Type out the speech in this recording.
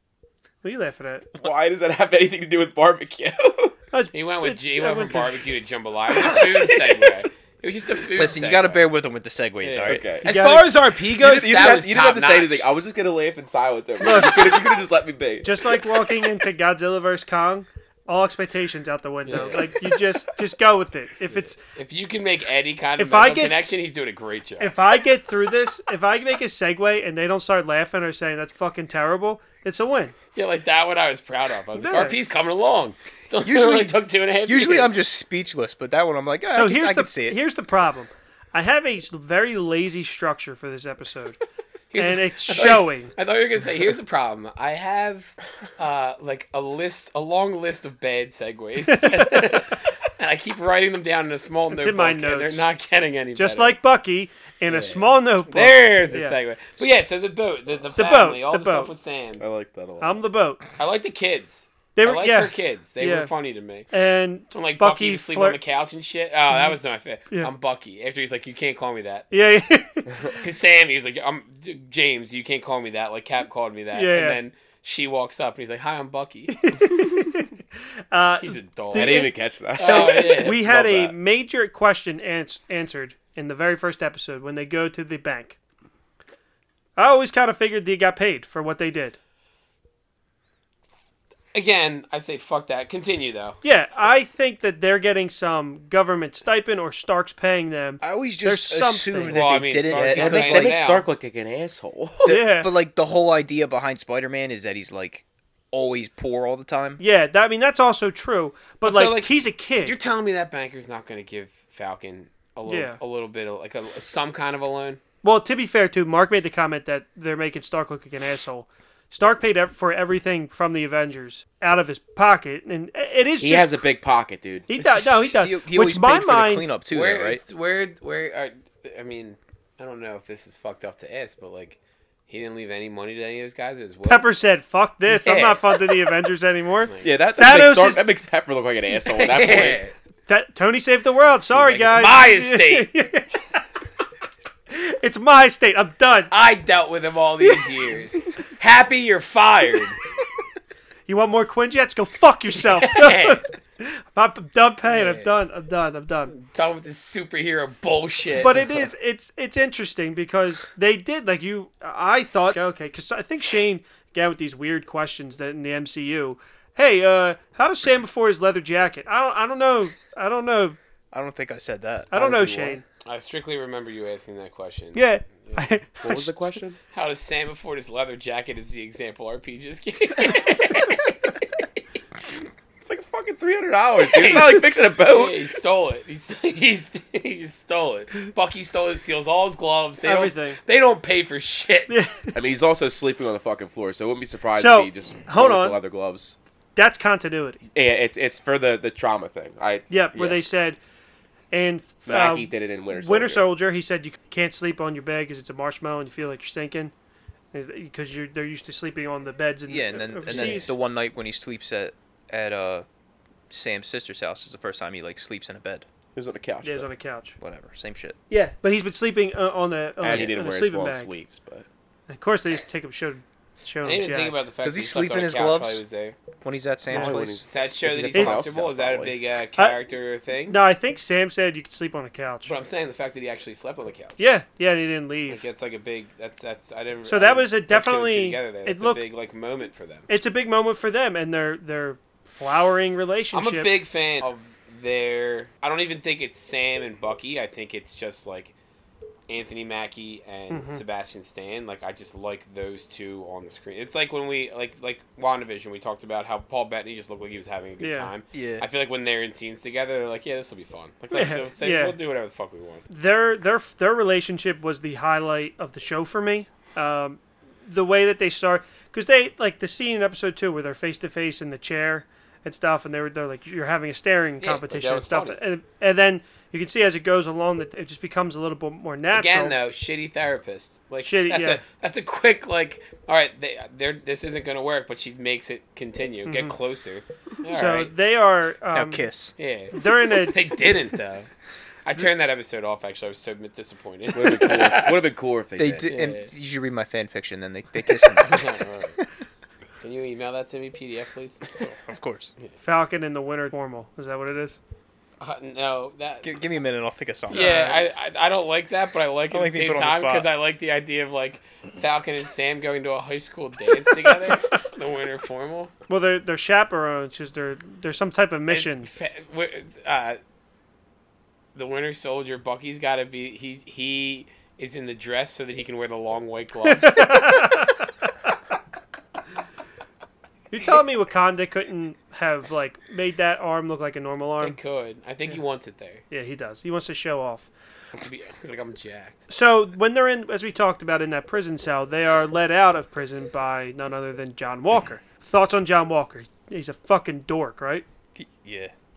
what are you laughing at? Oh, Why does that have anything to do with barbecue? He went with It's- G. He I went from went to- barbecue to jambalaya. It was a food segue. It was just a food. Listen, you segue. gotta bear with him with the segues, Yeah. all right? okay. As gotta- far as RP goes, you didn't, that have, was you didn't have to top say notch. anything. I was just gonna laugh in silence. Over. you could have just let me be. Just like walking into Godzilla vs Kong, all expectations out the window. Like you just just go with it. If it's If you can make any kind of If I mental get- connection, he's doing a great job. if I get through this, if I make a segue and they don't start laughing or saying that's fucking terrible, it's a win. yeah, like that one, I was proud of. I was like, Yeah. RP's coming along. So usually, Usually- only took two and a half. Usually, years. I'm just speechless, but that one I'm like, "Ah, So I can, here's I the can see it. here's the problem. I have a s- very lazy structure for this episode, Here's and the- it's I thought you- showing. I thought you were gonna say, "Here's the problem. I have uh, like a list, a long list of bad segues, and I keep writing them down in a small It's notebook, in my and they're notes. not getting any. Just better. like Bucky in a small notebook. there's a Yeah. segue. But yeah, so the boat, the, the, boat, family, all the the, stuff boat. with Sam. I like that a lot. I'm the boat, I like the kids. They were- I like yeah. her kids. They Yeah. were funny to me. and When like Bucky, Bucky was sleeping on flirt. the couch and shit. Oh, that was not my favorite. Yeah. I'm Bucky. After he's like, you can't call me that. yeah, yeah. To Sam, he's like, I'm D- James. You can't call me that. Like Cap called me that. Yeah, and yeah. then she walks up and he's like, Hi, I'm Bucky. he's a doll. I didn't even catch that. Oh, yeah. we had Love a that. major question ans- answered in the very first episode when they go to the bank. I always kind of figured they got paid for what they did. Again, I say fuck that. Continue though. Yeah, I think that they're getting some government stipend or Stark's paying them. I always There's just something. assume that Well, they I mean, did it Stark's because, not like, gonna make- Stark look like an asshole. yeah. but like the whole idea behind Spider-Man is that he's like always poor all the time. yeah, that, I mean that's also true. But, But like, so, like, he's a kid. You're telling me that banker's not going to give Falcon a little, Yeah. a little bit of like a, some kind of a loan. well, to be fair too, Mark made the comment that they're making Stark look like an asshole. Stark paid ev- for everything from the Avengers out of his pocket, and it is he just has a big pocket, dude. he does no he does. He, he Which always my paid for the mind cleanup too, where, though, right? it's- Where, where, are, I mean, I don't know if this is fucked up to ask, but like, He didn't leave any money to any of those guys. It was Will. Pepper said, "Fuck this! I'm Yeah. not funding the Avengers anymore." Like, Yeah, that Thanos that makes, Star- is- that makes Pepper look like an asshole at that point. That Tony saved the world. Sorry, He's guys. like, "It's my it's my state. I'm done. I dealt with him all these years. Happy you're fired. You want more Quinjets? Go fuck yourself. Hey, I'm done paying. I'm Yeah. done. I'm done. I'm done. done with this superhero bullshit. but it is it's it's interesting because they did like you i thought okay because i think shane got with these weird questions that in the mcu hey uh how does sam before his leather jacket i don't i don't know i don't know I don't think I said that. i don't know does he shane I strictly remember you asking that question. yeah What was the question? How does Sam afford his leather jacket? Is the example RP just gave? It's like fucking three hundred dollars, dude. It's not like fixing a boat. he stole it. He, st- he, st- he just stole it. Bucky stole it. Steals all his gloves. They Everything. Don't, they don't pay for shit. I mean, he's also sleeping on the fucking floor, so it wouldn't be surprised So, if he just hold wore on. the leather gloves. that's continuity Yeah, it's it's for the the trauma thing. I yep where yeah. they said and uh, Mackey did it in Winter Soldier. Winter Soldier, he said you can't sleep on your bed because it's a marshmallow and you feel like you're sinking, because you're they're used to sleeping on the beds in Yeah, and then and then overseas. the one night when he sleeps at at uh Sam's sister's house is the first time he like sleeps in a bed. He was on the couch. yeah, he's though. on a couch. Whatever, same shit. Yeah, but he's been sleeping uh, on a on, and a, he didn't on a wear his sleeping long bag. sleeves, but Of course, they just take him show show I him. didn't even Jack. think about the fact. Oh, Does that he slept sleep on in a his couch gloves? while he was there. When he's at Sam's Yeah, when place, Does that show Is that it he's something comfortable? else? Is that a Probably. big uh, character thing? No, I think Sam said you could sleep on a couch. But I'm saying the fact that he actually slept on the couch. Yeah, yeah, and he didn't Like leave. that's like a big. That's that's. I didn't. So I that didn't was a put two and two definitely- Together there. it That's looked- a big like moment for them. It's a big moment for them and their their flowering I'm relationship. a big fan of their. I don't even think it's Sam and Bucky. I think it's just like Anthony Mackie and Mm-hmm. Sebastian Stan. Like I just like those two on the screen. It's like when we like like WandaVision. We talked about how Paul Bettany just looked like he was having a good Yeah. time. Yeah. I feel like when they're in scenes together, they're like, yeah, this will be fun. Like let's Yeah, just say yeah. we'll do whatever the fuck we want. their their their relationship was the highlight of the show for me. Um, the way that they start because they like the scene in episode two where they're face to face in the chair and stuff, and they were they're like you're having a staring Yeah, but competition that and was stuff, funny. and and then you can see as it goes along that it just becomes a little bit more natural. Again, though, shitty therapist. Like Shitty, that's yeah. a that's a quick like. All right, they, they're, this isn't gonna work, but she makes it continue, get closer. All Mm-hmm. so right. they are now um, Oh, kiss. yeah. they're in a they didn't though. I turned that episode off. Actually, I was so disappointed. would have been cool. would have been cool if they, They did. did. Yeah. And you should read my fan fiction. Then they they kiss. him. Can you email that to me, PDF, please? of course. Falcon in the winter formal. Is that what it is? Uh, no, that. Give, give me a minute. I'll think of something. Yeah, I, I I don't like that, but I like it uh, I like at that the you same put it on the time spot. because I like the idea of like Falcon and Sam going to a high school dance together, the winter formal. Well, they're they're chaperones because they're they're some type of mission. And fa- wi- uh, the Winter Soldier, Bucky's got to be he he is in the dress so that he can wear the long white gloves. You're telling me Wakanda couldn't have like made that arm look like a normal I arm? could. I think he wants it there. Yeah, he does. He wants to show off. It's to be- He's like I'm jacked. So when they're in, as we talked about in that prison cell, they are let out of prison by none other than John Walker. Thoughts on John Walker? He's a fucking dork, right? Yeah.